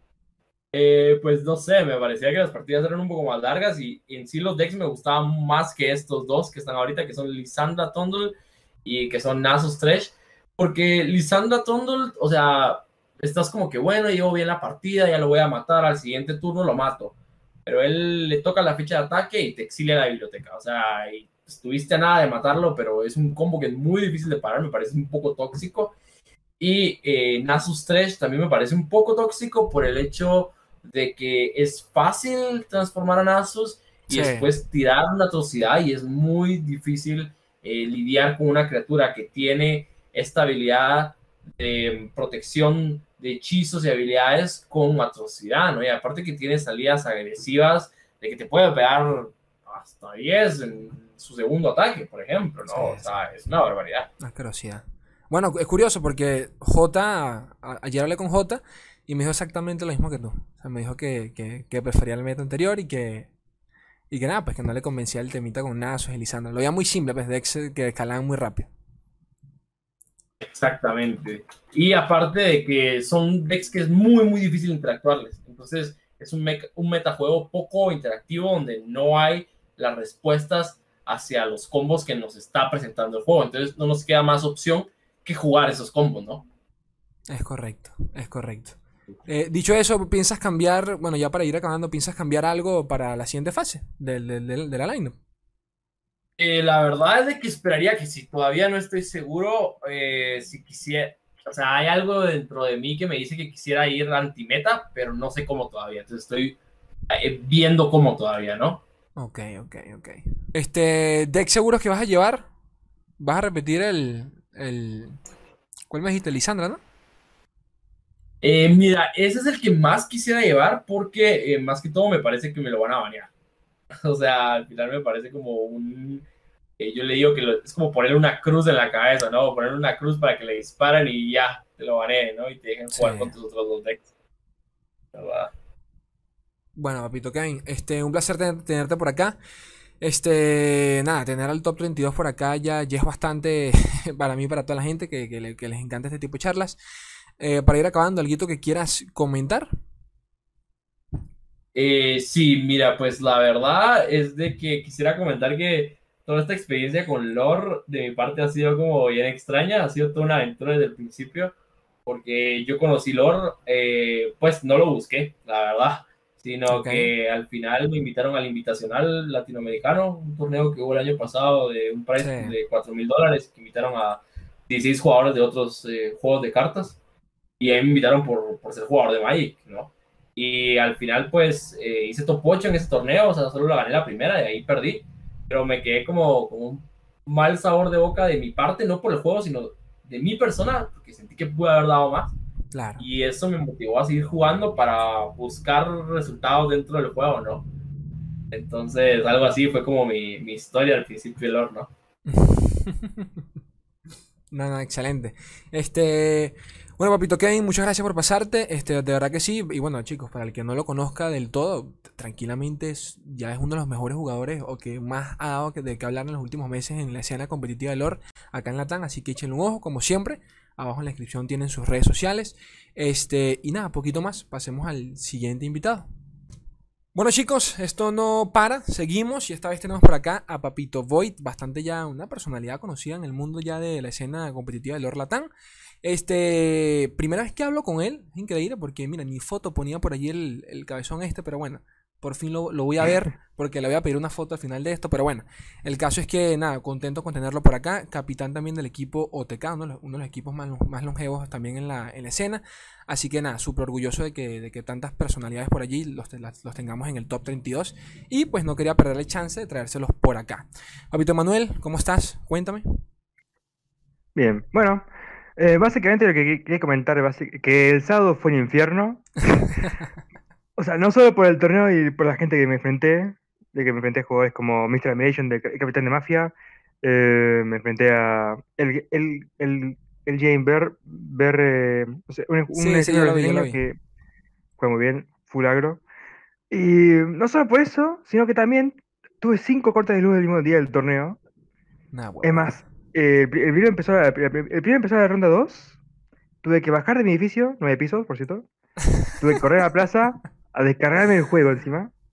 Eh, pues no sé, me parecía que las partidas eran un poco más largas y, en sí los decks me gustaban más que estos dos que están ahorita, que son Lisandra Tondul y que son Nasus Trash, porque Lisandra Tondul, o sea, estás como que bueno, llevo bien la partida, ya lo voy a matar, al siguiente turno lo mato, pero él le toca la ficha de ataque y te exilia la biblioteca, o sea, estuviste a nada de matarlo, pero es un combo que es muy difícil de parar, me parece un poco tóxico. Y eh, Nasus Thresh también me parece un poco tóxico por el hecho de que es fácil transformar a Nasus y después tirar una atrocidad y es muy difícil eh, lidiar con una criatura que tiene esta habilidad de protección de hechizos y habilidades con atrocidad, ¿no? Y aparte que tiene salidas agresivas de que te puede pegar hasta 10 en su segundo ataque, por ejemplo, ¿no? o sea, es una barbaridad. Asquerosidad. Bueno, es curioso porque J, ayer hablé con J y me dijo exactamente lo mismo que tú. O sea, me dijo que, que prefería el meta anterior y que y que nada, pues que no le convencía el temita con Nasus y Lisandro. Lo veía muy simple, pues de que escalaban muy rápido. Exactamente. Y aparte de que son decks que es muy, muy difícil interactuarles. Entonces, es un, un metajuego poco interactivo donde no hay las respuestas hacia los combos que nos está presentando el juego. Entonces, no nos queda más opción que jugar esos combos, ¿no? Es correcto, es correcto. Eh, dicho eso, ¿piensas cambiar, bueno, ya para ir acabando, ¿piensas cambiar algo para la siguiente fase de la line eh, la verdad es de que esperaría que si todavía no estoy seguro, eh, si quisiera, o sea, hay algo dentro de mí que me dice que quisiera ir anti-meta, pero no sé cómo todavía, entonces estoy viendo cómo todavía, ¿no? Ok, ok, ok. Este, deck seguros que vas a llevar, vas a repetir el, el... ¿Cuál me dijiste? Lisandra, ¿no? Eh, mira, ese es el que más quisiera llevar porque eh, más que todo me parece que me lo van a banear. O sea, al final me parece como un... Eh, yo le digo que es como ponerle una cruz en la cabeza, ¿no? Ponerle una cruz para que le disparen y ya, te lo baneen, ¿no? Y te dejen jugar con tus otros dos decks. Bueno, papito Kevin, este, un placer tenerte por acá. Este, nada, tener al top 32 por acá ya, ya es bastante para mí y para toda la gente que, que les encanta este tipo de charlas. Eh, para ir acabando, ¿algo que quieras comentar? Eh, sí, mira, pues la verdad es de que quisiera comentar que toda esta experiencia con Lore de mi parte ha sido como bien extraña, ha sido toda una aventura desde el principio, porque yo conocí Lore, eh, pues no lo busqué, la verdad, sino que al final me invitaron al Invitacional Latinoamericano, un torneo que hubo el año pasado de un precio de 4 mil dólares, que invitaron a 16 jugadores de otros juegos de cartas y ahí me invitaron por, por ser jugador de Magic, ¿no? Y al final, pues, eh, hice top 8 en ese torneo, o sea, solo la gané la primera y ahí perdí, pero me quedé como con un mal sabor de boca de mi parte, no por el juego, sino de mi persona, porque sentí que pude haber dado más. Claro. Y eso me motivó a seguir jugando para buscar resultados dentro del juego, ¿no? Entonces, algo así fue como mi, mi historia al principio del horno. no, no, excelente. Este, bueno, papito Kevin, muchas gracias por pasarte. Este, de verdad que sí. Y bueno, chicos, para el que no lo conozca del todo, tranquilamente ya es uno de los mejores jugadores o que más ha dado de que hablar en los últimos meses en la escena competitiva de LOR acá en Latam. Así que echen un ojo, como siempre. Abajo en la descripción tienen sus redes sociales. Este, y nada, poquito más. Pasemos al siguiente invitado. Bueno chicos, esto no para, seguimos y esta vez tenemos por acá a Papito Void, bastante ya una personalidad conocida en el mundo ya de la escena competitiva de Lord Latam. Este, primera vez que hablo con él, es increíble porque, mira, mi foto ponía por allí el, cabezón este, pero bueno, por fin lo, voy a ver porque le voy a pedir una foto al final de esto, pero bueno, el caso es que, nada, contento con tenerlo por acá, capitán también del equipo OTK, uno, de los equipos más, más longevos también en la, en la escena, así que nada, súper orgulloso de que, de que tantas personalidades por allí los, los tengamos en el top 32 y pues no quería perder el chance de traérselos por acá. Papito Manuel, ¿cómo estás? Cuéntame. Bien, bueno, eh, básicamente lo que quería comentar es que el sábado fue un infierno. o sea, no solo por el torneo y por la gente que me enfrenté, de que me enfrenté a jugadores como Mr. Animation, de Capitán de Mafia, eh, me enfrenté a el, el, el, el Jane Bear, Bear o sea, un, un que fue muy bien, full agro. Y no solo por eso, sino que también tuve cinco cortes de luz el mismo día del torneo. Es más, el, primero empezó la, el primero empezó la ronda 2. Tuve que bajar de mi edificio, nueve pisos, por cierto. Tuve que correr a la plaza a descargarme el juego encima.